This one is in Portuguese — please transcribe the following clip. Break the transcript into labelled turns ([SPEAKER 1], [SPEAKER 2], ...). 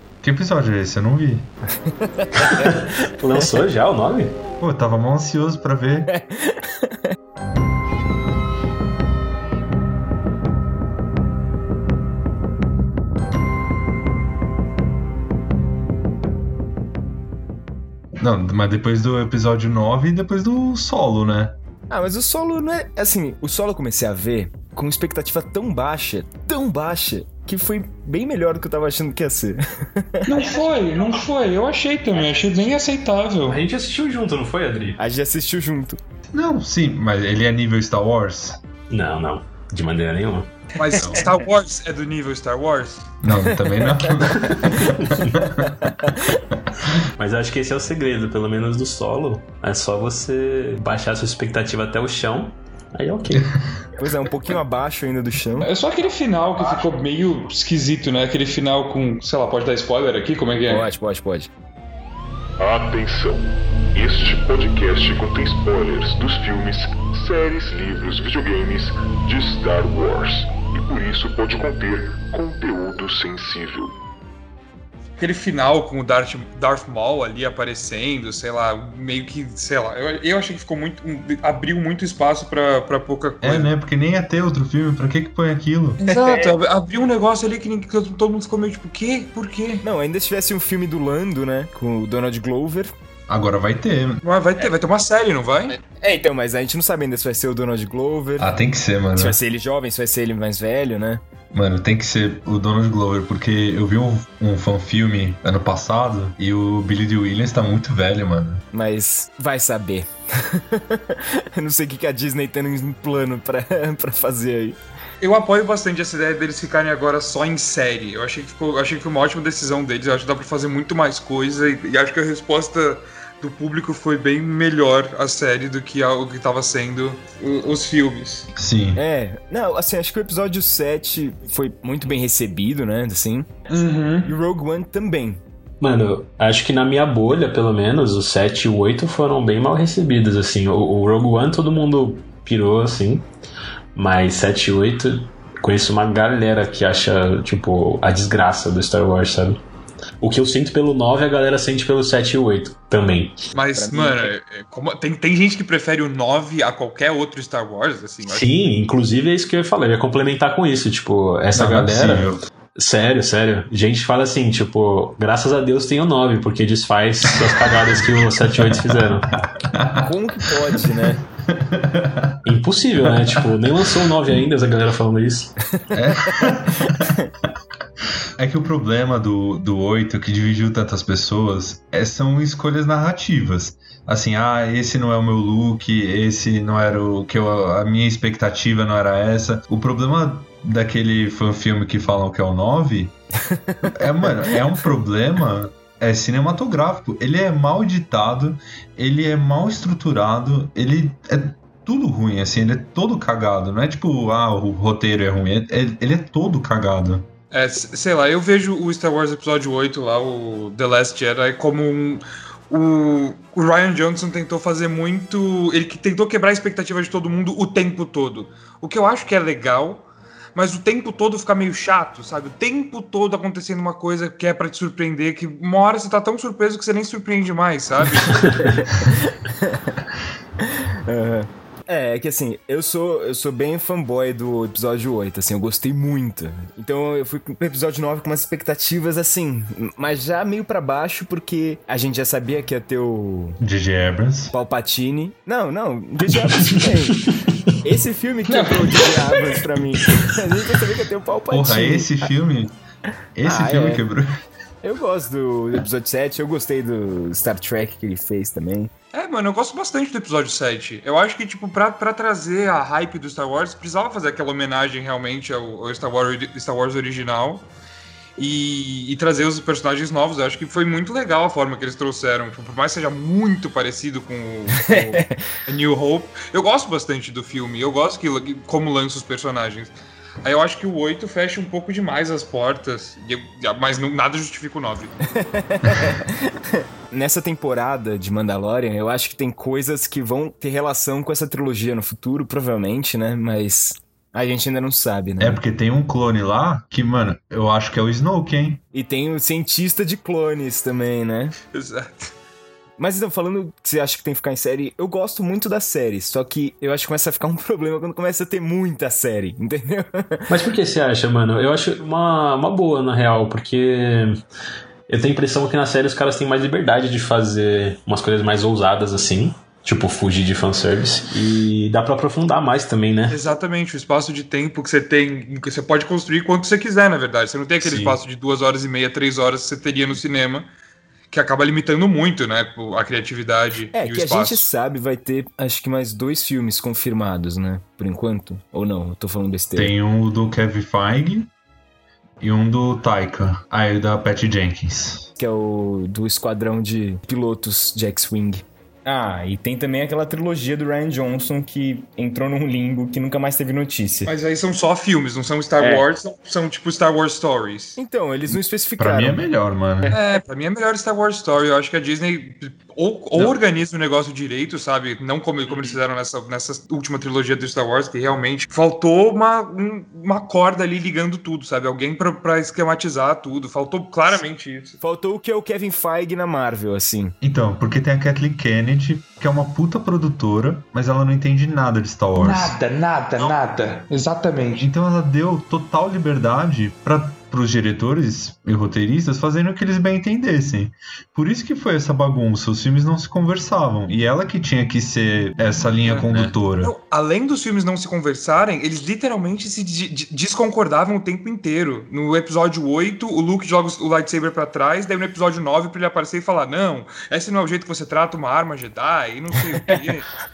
[SPEAKER 1] Que episódio é esse? Eu não vi.
[SPEAKER 2] Lançou já o nome?
[SPEAKER 1] Pô, eu tava mal ansioso pra ver. Não, mas depois do episódio 9 e depois do solo, né?
[SPEAKER 3] Ah, mas o solo não é. Assim, o solo eu comecei a ver com expectativa tão baixa, tão baixa, que foi bem melhor do que eu tava achando que ia ser.
[SPEAKER 4] Não foi, não foi. Eu achei também, achei bem aceitável.
[SPEAKER 2] A gente assistiu junto, não foi, Adri?
[SPEAKER 3] A gente assistiu junto.
[SPEAKER 1] Não, sim, mas ele é nível Star Wars?
[SPEAKER 2] Não, não. De maneira nenhuma.
[SPEAKER 4] Mas Star Wars é do nível Star Wars?
[SPEAKER 1] Não, também não.
[SPEAKER 2] Mas eu acho que esse é o segredo, pelo menos do solo. É só você baixar a sua expectativa até o chão. Aí é ok.
[SPEAKER 3] Pois é, um pouquinho abaixo ainda do chão.
[SPEAKER 4] É só aquele final que ficou meio esquisito, né? Aquele final com, sei lá, pode dar spoiler aqui? Como é que é?
[SPEAKER 3] Pode, pode, pode.
[SPEAKER 5] Atenção! Este podcast contém spoilers dos filmes, séries, livros, videogames de Star Wars e por isso pode conter conteúdo sensível.
[SPEAKER 4] Aquele final com o Darth, Darth Maul ali aparecendo, sei lá, meio que, sei lá. Eu, eu achei que ficou muito. um- abriu muito espaço pra, pra pouca coisa.
[SPEAKER 1] é, né? Porque nem ia ter outro filme, pra que que põe aquilo?
[SPEAKER 4] Exato, ab- abriu um negócio ali que, ninguém- que todo mundo ficou meio tipo, quê? Por quê?
[SPEAKER 3] Não, ainda se tivesse um filme do Lando, né? Com o Donald Glover.
[SPEAKER 1] Agora vai ter.
[SPEAKER 4] Mas vai ter, vai ter uma série, não vai?
[SPEAKER 3] É, então, mas a gente não sabe ainda se vai ser o Donald Glover,
[SPEAKER 1] Ah, tem que ser, mano.
[SPEAKER 3] se vai ser ele jovem, se vai ser ele mais velho, né?
[SPEAKER 1] Mano, tem que ser o Donald Glover, porque eu vi um, um fanfilme ano passado e o Billy Dee Williams tá muito velho, mano.
[SPEAKER 3] Mas vai saber. Eu não sei o que que a Disney tem um plano pra, pra fazer aí.
[SPEAKER 4] Eu apoio bastante essa ideia deles ficarem agora só em série. Eu achei que, ficou, achei que foi uma ótima decisão deles. Eu acho que dá pra fazer muito mais coisa. E, e acho que a resposta do público foi bem melhor a série do que a- o que tava sendo o- os filmes.
[SPEAKER 1] Sim.
[SPEAKER 3] É, não, assim, acho que o episódio 7 foi muito bem recebido, né? Assim.
[SPEAKER 4] Uhum.
[SPEAKER 3] E o Rogue One também.
[SPEAKER 2] Mano, acho que na minha bolha, pelo menos, o 7 e o 8 foram bem mal recebidos, assim. O, o Rogue One todo mundo pirou, assim. Mas 7 e 8, conheço uma galera que acha, tipo, a desgraça do Star Wars, sabe? O que eu sinto pelo 9, a galera sente pelo 7 e 8 também.
[SPEAKER 4] Mas,
[SPEAKER 3] Pra mim,
[SPEAKER 4] mano, é- é como- tem, tem gente que prefere o 9 a qualquer outro Star Wars, assim. eu acho.
[SPEAKER 2] Sim, inclusive é isso que eu ia falar, eu ia complementar com isso, tipo, essa
[SPEAKER 1] Não, não é
[SPEAKER 2] galera.
[SPEAKER 1] possível.
[SPEAKER 2] Sério, sério. Gente fala assim, tipo, graças a Deus tem o 9, porque desfaz as cagadas que o 7 e 8 fizeram.
[SPEAKER 3] Como que pode, né?
[SPEAKER 2] Impossível, né? Tipo, nem lançou o 9 ainda, essa galera falando isso.
[SPEAKER 1] É que o problema do, do 8, que dividiu tantas pessoas, é, são escolhas narrativas. Assim, ah, esse não é o meu look, esse não era o que eu. A minha expectativa não era essa. O problema daquele fanfilme que falam que é o 9 é, mano, é um problema. É cinematográfico. Ele é mal editado, ele é mal estruturado, ele é tudo ruim, assim, ele é todo cagado. Não é tipo, ah, o roteiro é ruim, é- é- ele é todo cagado.
[SPEAKER 4] É, s- sei lá, eu vejo o Star Wars Episódio 8 lá, o The Last Jedi, como um. O, o Ryan Johnson tentou fazer muito. Ele que tentou quebrar a expectativa de todo mundo o tempo todo. O que eu acho que é legal, mas o tempo todo fica meio chato, sabe? O tempo todo acontecendo uma coisa que é pra te surpreender, que uma hora você tá tão surpreso que você nem se surpreende mais, sabe?
[SPEAKER 3] Aham. É, é que assim, eu sou, eu sou bem fanboy do episódio 8, assim, eu gostei muito. Então eu fui pro episódio 9 com umas expectativas assim, mas já meio pra baixo, porque a gente já sabia que ia ter o
[SPEAKER 1] J.J. Abrams.
[SPEAKER 3] Palpatine. Não, não, o J.J. Abrams tudo bem. Esse filme quebrou de diabos pra mim. A gente percebeu que eu tenho Palpatine.
[SPEAKER 1] Porra, esse filme. Esse
[SPEAKER 3] Ah,
[SPEAKER 1] filme
[SPEAKER 3] é.
[SPEAKER 1] quebrou.
[SPEAKER 3] Eu gosto do episódio 7, eu gostei do Star Trek que ele fez também.
[SPEAKER 4] É, mano, eu gosto bastante do episódio 7. Eu acho que, tipo, pra, pra trazer a hype do Star Wars, precisava fazer aquela homenagem realmente ao, ao Star, Wars, Star Wars original e, e trazer os personagens novos. Eu acho que foi muito legal a forma que eles trouxeram. Tipo, por mais que seja muito parecido com o, com o New Hope, eu gosto bastante do filme. Eu gosto que, como lança os personagens. Aí eu acho que o 8 fecha um pouco demais as portas, e eu- mas não- nada justifica o 9.
[SPEAKER 3] Nessa temporada de Mandalorian, eu acho que tem coisas que vão ter relação com essa trilogia no futuro, provavelmente, né? Mas a gente ainda não sabe, né?
[SPEAKER 1] É porque tem um clone lá que, mano, eu acho que é o Snoke, hein?
[SPEAKER 3] E tem o cientista de clones também, né?
[SPEAKER 4] Exato.
[SPEAKER 3] Mas então, falando que você acha que tem que ficar em série, eu gosto muito da série, só que eu acho que começa a ficar um problema quando começa a ter muita série, entendeu?
[SPEAKER 2] Mas por que você acha, mano? Eu acho uma, uma boa, na real, porque eu tenho a impressão que na série os caras têm mais liberdade de fazer umas coisas mais ousadas assim. Tipo, fugir de fanservice. E dá pra aprofundar mais também, né?
[SPEAKER 4] Exatamente, o espaço de tempo que você tem, que você pode construir quanto você quiser, na verdade. Você não tem aquele
[SPEAKER 1] Sim.
[SPEAKER 4] espaço de duas horas e meia, três horas que você teria no cinema, que acaba limitando muito, né, a criatividade
[SPEAKER 3] É,
[SPEAKER 4] e o
[SPEAKER 3] que a
[SPEAKER 4] espaço.
[SPEAKER 3] gente sabe vai ter, acho que mais dois filmes confirmados, né? Por enquanto. Ou não, eu tô falando besteira.
[SPEAKER 1] Tem um do Kevin Feige e um do Taika. Aí o da Patty Jenkins.
[SPEAKER 3] Que é o do esquadrão de pilotos de X-Wing. Ah, e tem também aquela trilogia do Ryan Johnson que entrou num limbo que nunca mais teve notícia.
[SPEAKER 4] Mas aí são só filmes, não são Star
[SPEAKER 2] É.
[SPEAKER 4] Wars, são, são tipo Star Wars Stories.
[SPEAKER 3] Então, eles não
[SPEAKER 1] Pra
[SPEAKER 3] especificaram.
[SPEAKER 1] mim é melhor, mano.
[SPEAKER 4] É, pra mim é melhor Star Wars Story. Eu acho que a Disney ou, ou organiza o negócio direito, sabe? Não como, como eles fizeram nessa, nessa última trilogia do Star Wars, que realmente faltou uma, um- uma corda ali ligando tudo, sabe? Alguém pra, pra esquematizar tudo. Faltou claramente isso.
[SPEAKER 3] Faltou o que é o Kevin Feige na Marvel, assim.
[SPEAKER 1] Então, porque tem a Kathleen Kennedy, que é uma puta produtora, mas ela não entende nada de Star Wars.
[SPEAKER 4] nada, nada. Exatamente.
[SPEAKER 1] Então ela deu total liberdade para os diretores e roteiristas fazerem o que eles bem entendessem. Por isso que foi essa bagunça, os filmes não se conversavam. E ela que tinha que ser essa linha
[SPEAKER 4] É,
[SPEAKER 1] condutora.
[SPEAKER 4] além dos filmes não se conversarem, eles literalmente se de- de- desconcordavam o tempo inteiro. No episódio 8, o Luke joga o lightsaber pra trás, daí no episódio 9 pra ele aparecer e falar: Não, esse não é o jeito que você trata uma arma Jedi, e não sei o quê. Os